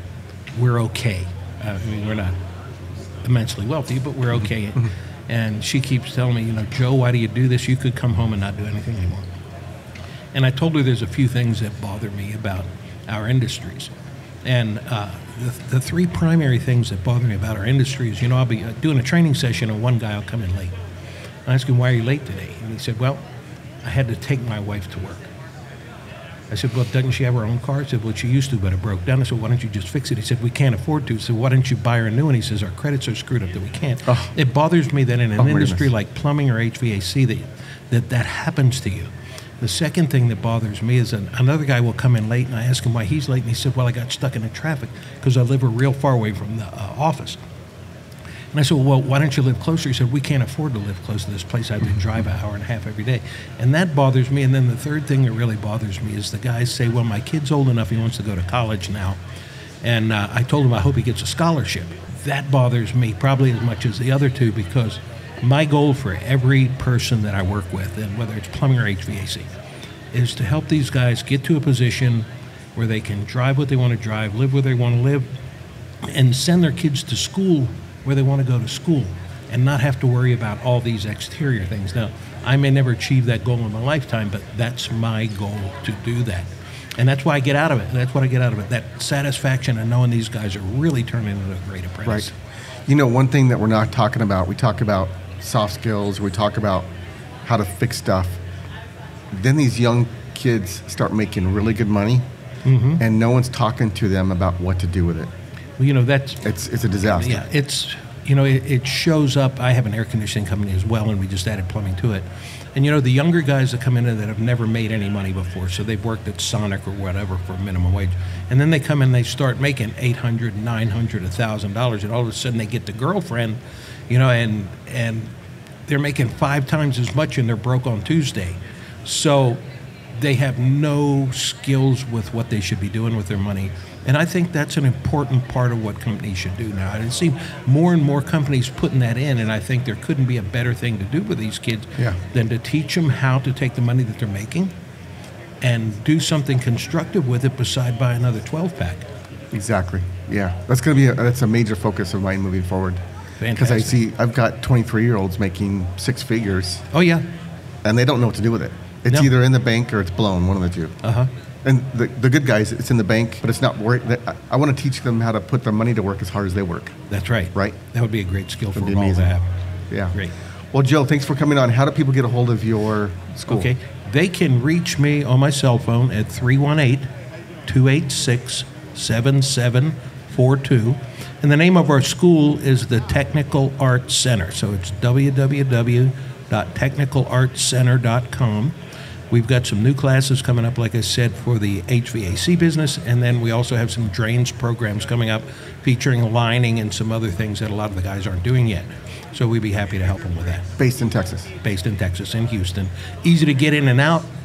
we're okay. Uh, I mean, we're not immensely wealthy, but we're okay. Mm-hmm. And she keeps telling me, you know, Joe, why do you do this? You could come home and not do anything anymore. And I told her there's a few things that bother me about our industries. And uh, the, the three primary things that bother me about our industry is, you know, I'll be uh, doing a training session and one guy will come in late. I asked him, why are you late today? And he said, well, I had to take my wife to work. I said, well, doesn't she have her own car? He said, well, she used to, but it broke down. I said, why don't you just fix it? He said, we can't afford to. So why don't you buy her a new one? He says, our credits are screwed up that we can't. Oh. It bothers me that in an oh, industry like plumbing or HVAC that, that that happens to you. The second thing that bothers me is another guy will come in late, and I ask him why he's late, and he said, well, I got stuck in the traffic because I live real far away from the uh, office. And I said, well, why don't you live closer? He said, we can't afford to live close to this place. I have to drive an hour and a half every day. And that bothers me. And then the third thing that really bothers me is the guys say, well, my kid's old enough, he wants to go to college now. And uh, I told him I hope he gets a scholarship. That bothers me probably as much as the other two because my goal for every person that I work with, and whether it's plumbing or HVAC, is to help these guys get to a position where they can drive what they want to drive, live where they want to live, and send their kids to school where they want to go to school and not have to worry about all these exterior things. Now, I may never achieve that goal in my lifetime, but that's my goal to do that. And that's why I get out of it. That's what I get out of it. That satisfaction of knowing these guys are really turning into a great apprentice. Right. You know, one thing that we're not talking about, we talk about soft skills, we talk about how to fix stuff. Then these young kids start making really good money, mm-hmm. and no one's talking to them about what to do with it Well, you know that's it's it's a disaster. Yeah, it's you know, it, it shows up. I have an air conditioning company as well, and we just added plumbing to it. And you know, the younger guys that come in that have never made any money before, so they've worked at Sonic or whatever for minimum wage, and then they come in, they start making eight hundred, nine hundred, a thousand dollars, and all of a sudden they get the girlfriend, you know, and and they're making five times as much, and they're broke on Tuesday. So they have no skills with what they should be doing with their money. And I think that's an important part of what companies should do now. And I see more and more companies putting that in, and I think there couldn't be a better thing to do with these kids Yeah. than to teach them how to take the money that they're making and do something constructive with it beside buy another 12 pack. Exactly. Yeah, that's going to be a, that's a major focus of mine moving forward. Because I see I've got 23 year olds making six figures, Oh, yeah. and they don't know what to do with it. It's No. either in the bank or it's blown, one of the two. Uh huh. And the, the good guys, it's in the bank, but it's not work. I, I want to teach them how to put their money to work as hard as they work. That's right. Right. That would be a great skill for That'd be them all to have. Yeah. Great. Well, Joe, thanks for coming on. How do people get a hold of your school? Okay. They can reach me on my cell phone at 318 286 7742. And the name of our school is the Technical Arts Center. So it's www.technicalartscenter.com. We've got some new classes coming up, like I said, for the HVAC business. And then we also have some drains programs coming up featuring lining and some other things that a lot of the guys aren't doing yet. So we'd be happy to help them with that Based in Texas. based in Texas, in Houston. Easy to get in and out.